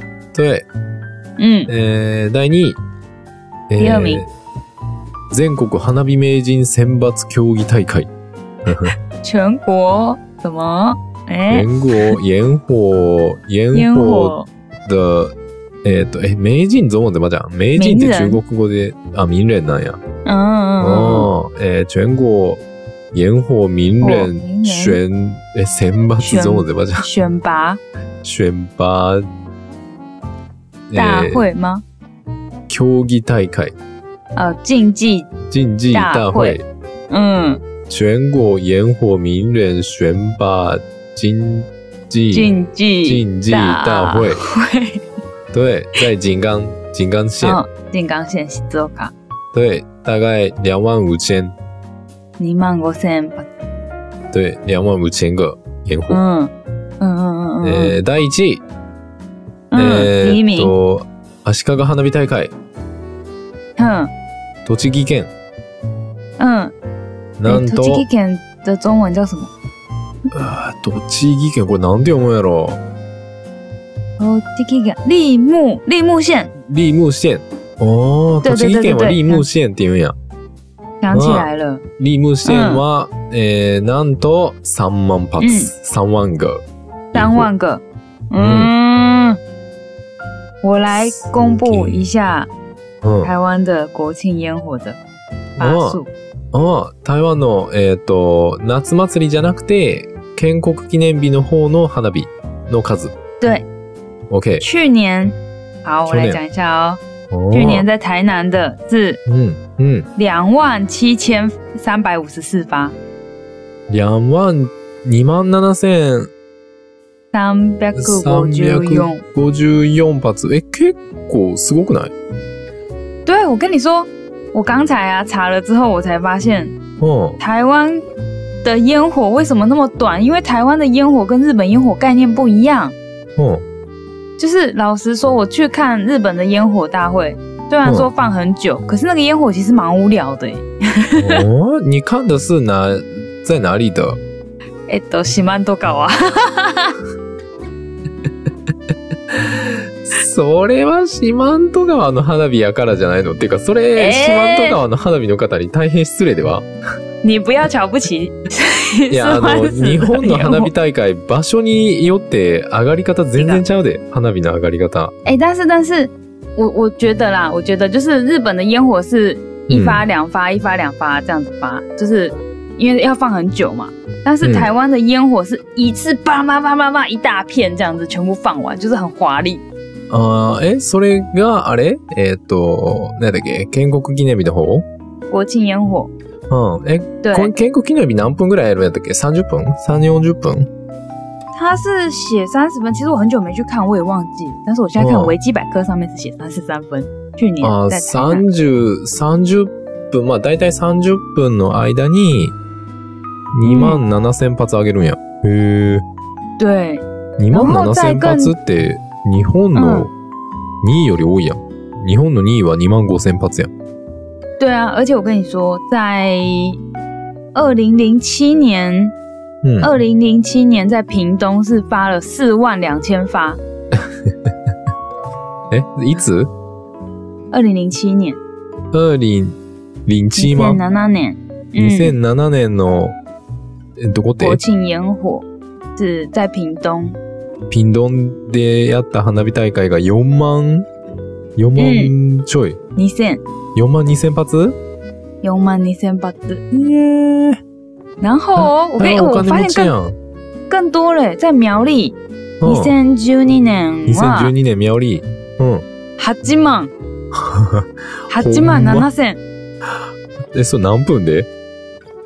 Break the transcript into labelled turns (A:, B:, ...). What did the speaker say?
A: 对，
B: 嗯，
A: えー、第二位，え
B: 第二名
A: 全国花火名人選抜競技大会，
B: 全国怎么？哎，
A: 全国烟火烟
B: 烟
A: 火
B: 火
A: 的，えーっとえ名人怎么怎么讲？名人って中国語であ名人なんや。
B: 嗯嗯嗯
A: 哦，诶，全国烟火名
B: 哦名
A: 人
B: 人
A: 选诶选拔之中，
B: 选
A: 我怎么讲
B: 嗯，？选拔
A: 选拔
B: 大
A: 诶
B: 会吗？
A: 競技大会
B: 呃，竞技，
A: 竞技大
B: 大
A: 会
B: 会嗯，
A: 全国烟火名人选拔竞技
B: 竞技
A: 竞技大会，
B: 会，
A: 对，在井冈井冈县，
B: 嗯，静冈县静岡
A: 对，大概两万五千，
B: 2万5千八。
A: 对，两万五千个烟火。
B: 嗯嗯嗯嗯嗯
A: 诶，第一位。
B: 嗯，
A: え
B: 第一
A: ーっ
B: 名，
A: と、足利花火大会、
B: 嗯
A: 栃木県、
B: 嗯，
A: な
B: 诶
A: ん
B: 栃
A: と、
B: 木県的中文叫什么？
A: あー栃木県、これなんて読むんやろ
B: 栃木県哦立木立木县，
A: リームシェン。おー、
B: 对
A: 栃
B: 对
A: 木県は
B: 对对
A: リームシェンって言うんや。
B: 想起来了，
A: リームシェンは、えー、なんと3万発、
B: うん
A: 3万個。
B: 三万个。嗯，我来公布一下
A: うん。あ
B: 台湾的国庆烟火的发
A: 哦
B: 数。
A: あ、台湾の、えーっと、夏祭りじゃなくて、建国記念日の方の花火の数。
B: 对，
A: OK。
B: 去年，好，我
A: 去
B: 来
A: 年
B: 讲一下哦。
A: おー
B: 去年在台南的是
A: うん、うん。
B: 两万七千三百五十四发，
A: 2万、2万7千、
B: 三百五十用。
A: 354発。え、結構すごくない
B: 对，我跟你说，我刚才啊查了之后，我才发现
A: うん。
B: 台湾的烟火为什么那么短？因为台湾的烟火跟日本烟火概念不一样。
A: うん。
B: 就是老实说，我去看日本的烟火大会，虽然
A: 嗯
B: 说放很久，可是那个烟火其实蛮无聊的耶。
A: おー你看的是哪、 在哪里的
B: 哎，都喜欢多搞啊！
A: それは四万十川の花火やからじゃないのっていうか、それ、
B: えー
A: 四万十川の花火の方に大変失礼では
B: 你不要瞧不 起。
A: いや、あの、日本の花火大会、場所によって上がり方全然ちゃうで。花火の上がり方。
B: 哎、但是但是我我觉得啦，我觉得就是日本的烟火是一发两
A: 嗯
B: 发、一发两发这样子发，就是因为要放很久嘛。但是
A: 嗯
B: 台湾的烟火是一次叭叭叭叭叭一大片这样子全部放完，就是很华丽。
A: あーえ、それが、あれえっ、と、なんだっけ建国記念日の方
B: 国庆烟火。
A: うん。え、
B: 对，
A: こ建国記念日何分ぐらいやるんやったっけ ?30 分 ?30、40分
B: 他是写三十分，其实我很久没去看，我也忘记。但是我现在看
A: 哦啊
B: 维基百科上面是写三十三分，去年
A: あー、
B: 在台南。
A: 30、30分、まあ大体30分の間に2万7千発あげるんや。へえ。
B: 对，
A: 2万7
B: 再
A: 千
B: 更
A: 発って日本の2位より多いやん。日本の2位は2万5千発やん。
B: 对啊，而且我跟你说，在二零零七年，
A: うん。
B: 二零零七年在屏东是发了四万两千发，
A: え、いつ
B: 二零零七年，
A: 二零零七万
B: 七年，嗯，
A: 2007年の、えどこって
B: 国庆烟火是在屏东，
A: ピンドンでやった花火大会が4万、4万ちょい。
B: 你线
A: 4万2千発
B: 有吗？你线八
A: ええ。
B: 然后哦，我跟
A: 台
B: 你，
A: 湾お
B: 我发
A: 金持
B: 现
A: ちや
B: 更
A: ん。
B: 更多嘞，在苗栗，
A: うん
B: 你线 Juni 年哇，
A: 2012年、ミャオリうん。
B: 八万，八
A: ほん
B: 万
A: ま
B: 七千。
A: え、それ何分で